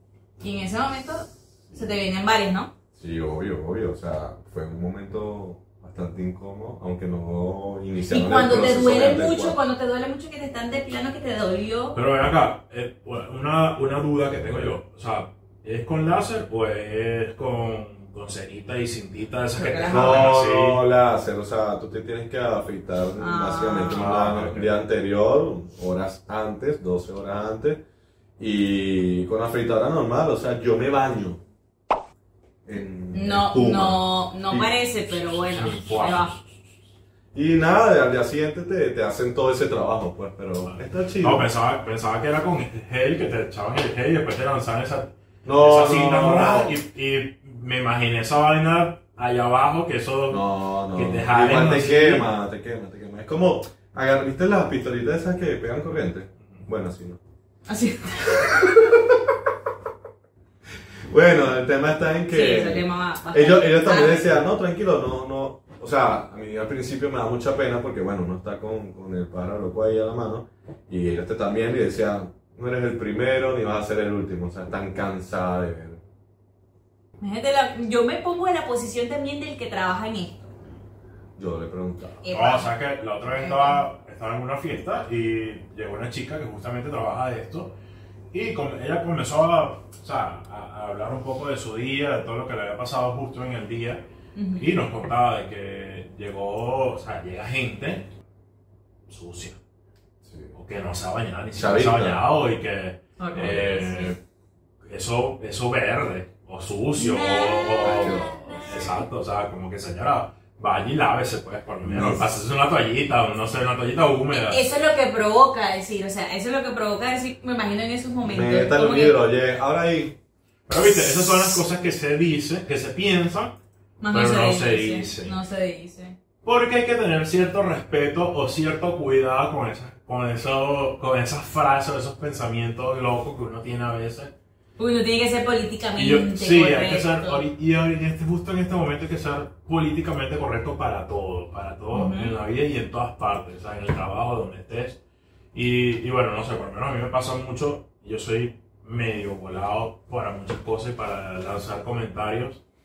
Y en ese momento se te vienen varias, ¿no? Sí, obvio, obvio. O sea, fue un momento bastante incómodo, aunque no Y iniciaron el cuando te proceso duele obviamente, mucho, cuando- cuando te duele mucho que te están depilando, que te dolió. Pero ven acá, eh, una, una duda que tengo yo. O sea, ¿es con láser o es con, con cerita y cintita de esas que te Creo que joden No, así? no, láser, o sea, tú te tienes que afeitar Ah. básicamente un Ah, día- ok. un día anterior, horas antes, 12 horas antes, y con afeitadora normal, o sea, yo me baño en No, espuma. no, no Sí. parece, pero bueno, Sí, ahí va. Y nada, al día siguiente te, te hacen todo ese trabajo, pues, pero está chido. Ah. No, pensaba, pensaba que era con gel, que te echaban el gel y después te lanzaban esa, No, esa cinta no, morada. no. Y, y me imaginé esa vaina allá abajo, que eso. No, no. Que te jalen Igual te así. quema, te quema, te quema. Es como, agar- ¿viste las pistolitas esas que pegan corriente? Bueno, sí, no. Así. Bueno, el tema está en que... Sí, eso quema más, bastante. Ellos, ellos también Ah, decían, no, tranquilo, no, no. O sea, a mí al principio me da mucha pena porque, bueno, uno está con, con el pájaro loco ahí a la mano y este ellos te están viendo y decían, no eres el primero ni vas a ser el último. O sea, están cansadas de ver Imagínate la- yo me pongo en la posición también del que trabaja en esto. eh, Yo le preguntaba. Epa. No, Ah, o sea que la otra vez estaba, estaba en una fiesta y llegó una chica que justamente trabaja de esto y con- ella comenzó a, o sea, a- a hablar un poco de su día, de todo lo que le había pasado justo en el día Ujú. y nos contaba de que llegó, o sea, llega gente sucia Sí. o que no se ha bañado, ni siquiera se ha Chavita. bañado y que Ok. eh, eso, eso verde o sucio o- Nah. o, Exacto, o sea, como que señora, vaya y lávese, pues, por lo menos. Pases una toallita, no sé, una toallita húmeda. Eso es lo que provoca decir, o sea, eso es lo que provoca decir, me imagino en esos momentos. Meta el como que- libro, oye. Ahora ahí. Pero viste, esas son las cosas que se dice, que se piensan, Más Pero no se dice, dice. No se dice. porque hay que tener cierto respeto o cierto cuidado con esas, con eso, con esas frases o esos pensamientos locos que uno tiene a veces. Uy, no tiene que ser políticamente Y yo, sí, hay que correcto. ser, ahori- y ahori- en este- justo en este momento hay que ser políticamente correcto para todo, para todo, Ujú. en la vida y en todas partes, o sea, en el trabajo, donde estés. Y, y bueno, no sé, por lo menos a mí me pasa mucho, yo soy medio volado para muchas cosas y para lanzar comentarios.